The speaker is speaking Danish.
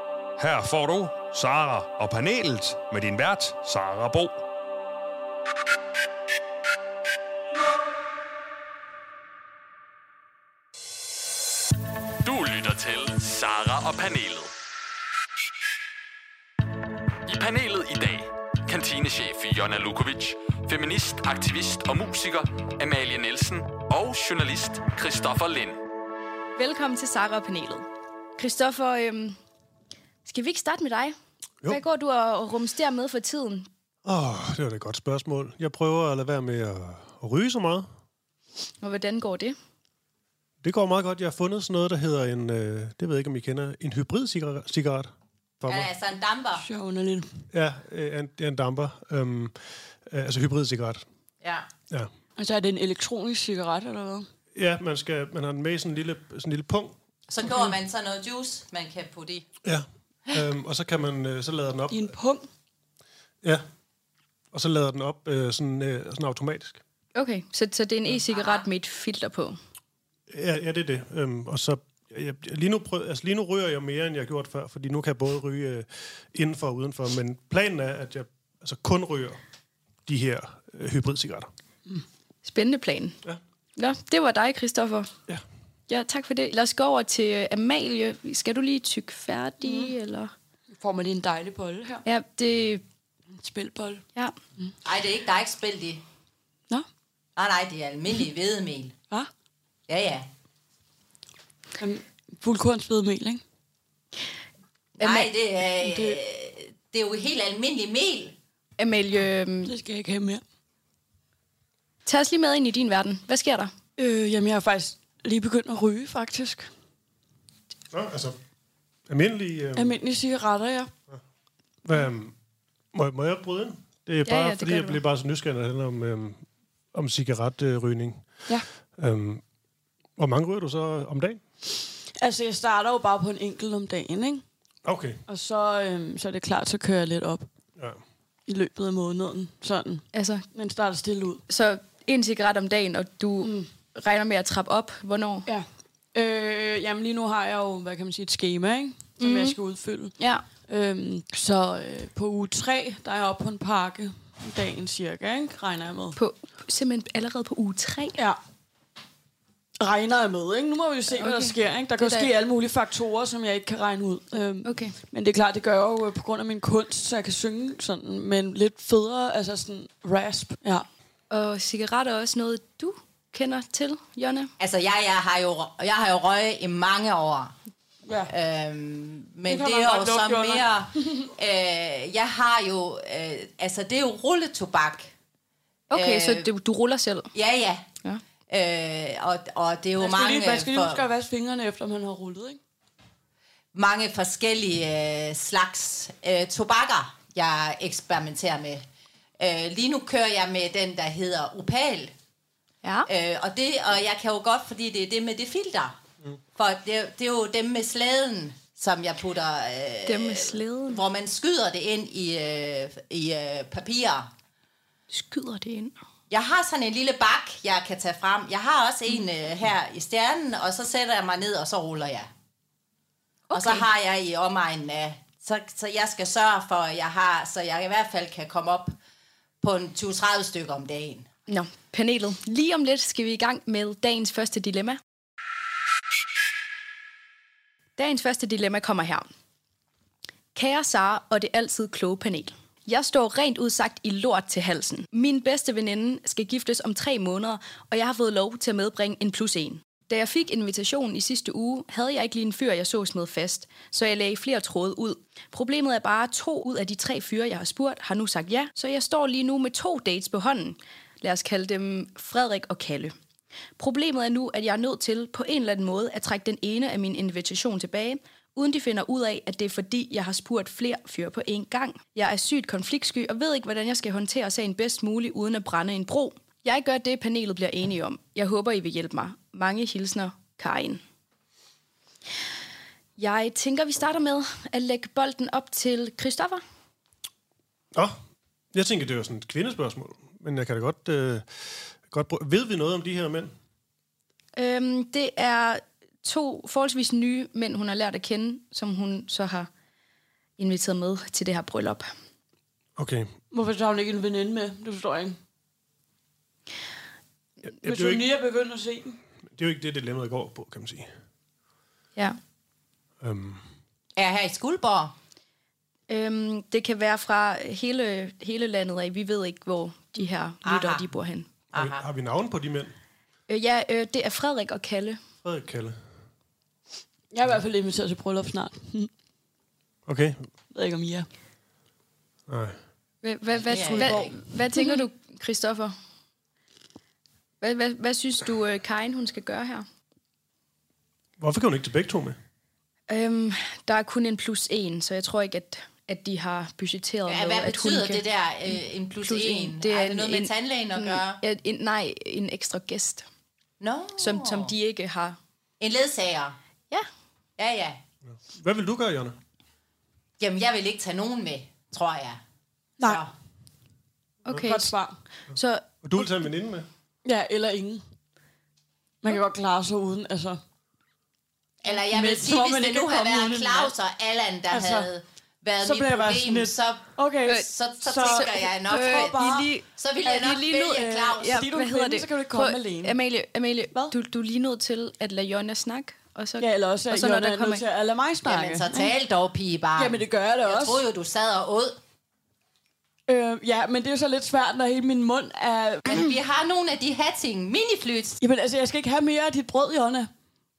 Her får du Sara og panelet med din vært, Sara Bo. Du lytter til Sara og panelet. I panelet i dag, kantinechef Jonna Lukovic, feminist, aktivist og musiker Amalie Nielsen og journalist Christoffer Lind. Velkommen til Sara og panelet. Christoffer, øhm, skal vi ikke starte med dig? Jo. Hvad går du og og rumsterer med for tiden? Åh, oh, det var da et godt spørgsmål. Jeg prøver at lade være med at, at ryge så meget. Og hvordan går det? Det går meget godt. Jeg har fundet sådan noget, der hedder en, øh, det ved jeg ikke, om I kender, en hybrid-cigaret. For mig. Ja, altså en damper. Så underligt. Ja, øh, en, en damper. Øhm, øh, altså hybrid-cigaret. Ja. Ja. Altså er det en elektronisk cigaret eller hvad? ja, man, skal, man har den med i sådan en lille, sådan en lille punkt. Så går man så noget juice, man kan putte i. Ja. Øhm, og så kan man, øh, så lader den op. I en pung? Ja. Og så lader den op øh, sådan, øh, sådan automatisk. Okay, så, så det er en e-cigaret med et filter på. Ja, ja det er det. Øhm, og så, jeg, jeg- lige, nu prøv, altså, lige nu ryger jeg mere, end jeg har gjort før, fordi nu kan jeg både ryge øh, indenfor og udenfor, men planen er, at jeg altså, kun ryger de her øh, hybridcigaretter. Spændende plan. Ja. Nå, det var dig, Christoffer. Ja. Ja, tak for det. Lad os gå over til øh, Amalie. Skal du lige tykke færdig, mm. eller? Får man lige en dejlig bolle her? Ja, det... En spilbolle. Ja. Ej, det er ikke, der er ikke spændt i. Nå, Nej, nej, det er almindelig hvedemel. hvad? Ja, ja. Jamen, Fuldkornsbedemel, ikke? Nej, det er, det... det er jo helt almindelig mel. Amalie, øhm, Det skal jeg ikke have mere. tag os lige med ind i din verden. Hvad sker der? Øh, jamen, jeg har faktisk lige begyndt at ryge, faktisk. Nå, altså, almindelige... Øh, Almindelige cigaretter, ja. hvad, øh, må, må jeg bryde ind? Det er bare, ja, ja, det det fordi gør jeg du bliver bare så nysgerrig, når det handler om, øh, om cigaretrygning. Ja. Øhm, hvor mange ryger du så om dagen? Altså, jeg starter jo bare på en enkelt om dagen, ikke? Okay. Og så, øhm, så er det klart, så kører jeg lidt op Ja. i løbet af måneden. Sådan. Altså, Men starter stille ud. så en cigaret om dagen, og du mm. regner med at trappe op. Hvornår? Ja. Øh, jamen, lige nu har jeg jo, hvad kan man sige, et schema, ikke? Som mm. jeg skal udfylde. Ja. Øhm, så øh, på uge 3, der er jeg oppe på en pakke om dagen cirka, ikke? regner jeg med. På, simpelthen allerede på uge 3. Ja. Regner jeg med, ikke? Nu må vi jo se, okay. hvad der Okay. sker, ikke? Der Det kan jo er da- ske alle mulige faktorer, som jeg ikke kan regne ud. Øhm, Okay. Men det er klart, det gør jeg jo øh, på grund af min kunst, så jeg kan synge sådan, men lidt federe, altså sådan rasp. Ja. Og cigaretter er også noget, du kender til, Jonna. Altså, jeg, jeg, har, jo, jeg har jo røget i mange år. ja. Øhm, men Det det, kan det man er jo godt så lugte under. mere... øh, jeg har jo... Øh, altså, det er jo rulletobak. Okay, øh, Øh, så du, du ruller selv. Ja, ja. Ja. Øh, og, og det er jo Man skal mange... øh, lige, man skal lige for- huske at vaske fingrene, efter man har rullet, ikke? mange forskellige øh, slags øh, tobakker, jeg eksperimenterer med. Øh, lige nu kører jeg med den, der hedder opal. Ja. Øh, og, det, og jeg kan jo godt, fordi det er det med det filter. For det, det er jo dem med slæden, som jeg putter... Øh, Dem med slæden. Hvor man skyder det ind i, øh, i øh, papir. Skyder det ind. Jeg har sådan en lille bak, jeg kan tage frem. Jeg har også en øh, her i stjernen, og så sætter jeg mig ned, og så ruller jeg. Okay. Og så Okay. har jeg i omegnen af... Så, så jeg skal sørge for, at jeg har, så jeg i hvert fald kan komme op på en 20-30 stykker om dagen. Nå, panelet. Lige om lidt skal vi i gang med dagens første dilemma. Dagens første dilemma kommer her. Kære Sara og det altid kloge panel. Jeg står rent ud sagt i lort til halsen. Min bedste veninde skal giftes om tre måneder, og jeg har fået lov til at medbringe en plus en. Da jeg fik invitationen i sidste uge, havde jeg ikke lige en fyr, jeg så smed fast, så jeg lagde flere tråde ud. Problemet er bare, at to ud af de tre fyre, jeg har spurgt, har nu sagt ja, så jeg står lige nu med to dates på hånden. Lad os kalde dem Frederik og Kalle. Problemet er nu, at jeg er nødt til på en eller anden måde at trække den ene af min invitation tilbage, uden de finder ud af, at det er fordi, jeg har spurgt flere fyre på én gang. Jeg er sygt konfliktsky og ved ikke, hvordan jeg skal håndtere sagen bedst muligt uden at brænde en bro. Jeg gør det, panelet bliver enige om. Jeg håber, I vil hjælpe mig. Mange hilsner, Karin. Jeg tænker, vi starter med at lægge bolden op til Christoffer. Nå, jeg tænker, det var sådan et kvindespørgsmål, men jeg kan da godt... Øh, godt bruge. Ved vi noget om de her mænd? Øhm, det er to forholdsvis nye mænd, hun har lært at kende, som hun så har inviteret med til det her bryllup. Okay. Hvorfor tager hun ikke en veninde med? Det forstår jeg ikke. Ja, Hvis det, er jo hun ikke, lige er begyndt at se den. det er jo ikke det, dilemmaet går på, kan man sige. Ja. Um, Er her i Skuldborg. Øhm, det kan være fra hele, hele landet af. Vi ved ikke, hvor de her lyttere Aha. de bor hen. har, vi, Aha. har vi navn på de mænd? Øh, ja, øh, det er Frederik og Kalle. Frederik Kalle. Jeg er i hvert fald inviteret til bryllup snart. Hm. Okay. ved ikke, om I er. Nej. Hvad, hvad, hvad, Ja, hvad, hvad, hvad tænker du, Christoffer? Hvad, hvad, hvad synes du, øh, Karin, hun skal gøre her? Hvorfor kan hun ikke til begge to med? Øhm, der er kun en plus en, så jeg tror ikke, at, at de har budgetteret Ja, med, hvad at hun betyder kan... det der, øh, en plus, plus en? Det er, er det noget med tandlægen at gøre? En, en, nej, en ekstra gæst, No. som, som de ikke har. En ledsager. Ja. Ja, ja. Hvad vil du gøre, Jonna? Jamen, jeg vil ikke tage nogen med, tror jeg. Nej. Så. Okay, Godt svar. så Og du vil tage en veninde med? Ja, eller ingen. Man kan godt klare sig uden, altså... Eller jeg Men vil så sige, må hvis man det ikke nu havde komme været uden en Claus og Allan, der Altså, altså, havde været så så bliver mit jeg bare sådan problem, lidt- så, Okay, så, så, så tænker jeg nok, Øh, at I lige- så ville jeg er I nok lige nød- vælge øh, Claus. Fordi du er kvinde, så kan du ikke komme alene. Amalie, Amalie Hvad? Du, du er lige nødt til at lade Jonna snakke, og så, Ja, eller også, og at så Jonna når er der nødt kommer... til at lade mig snakke. Jamen, så tal dog, pige, bare. Jamen, det gør jeg da jeg også. troede jo, du sad og åd. Øh, ja, men det er jo så lidt svært, når hele min mund er... Men vi har nogle af de her ting. Miniflyts. Jamen, altså, jeg skal ikke have mere af dit brød, Jonna.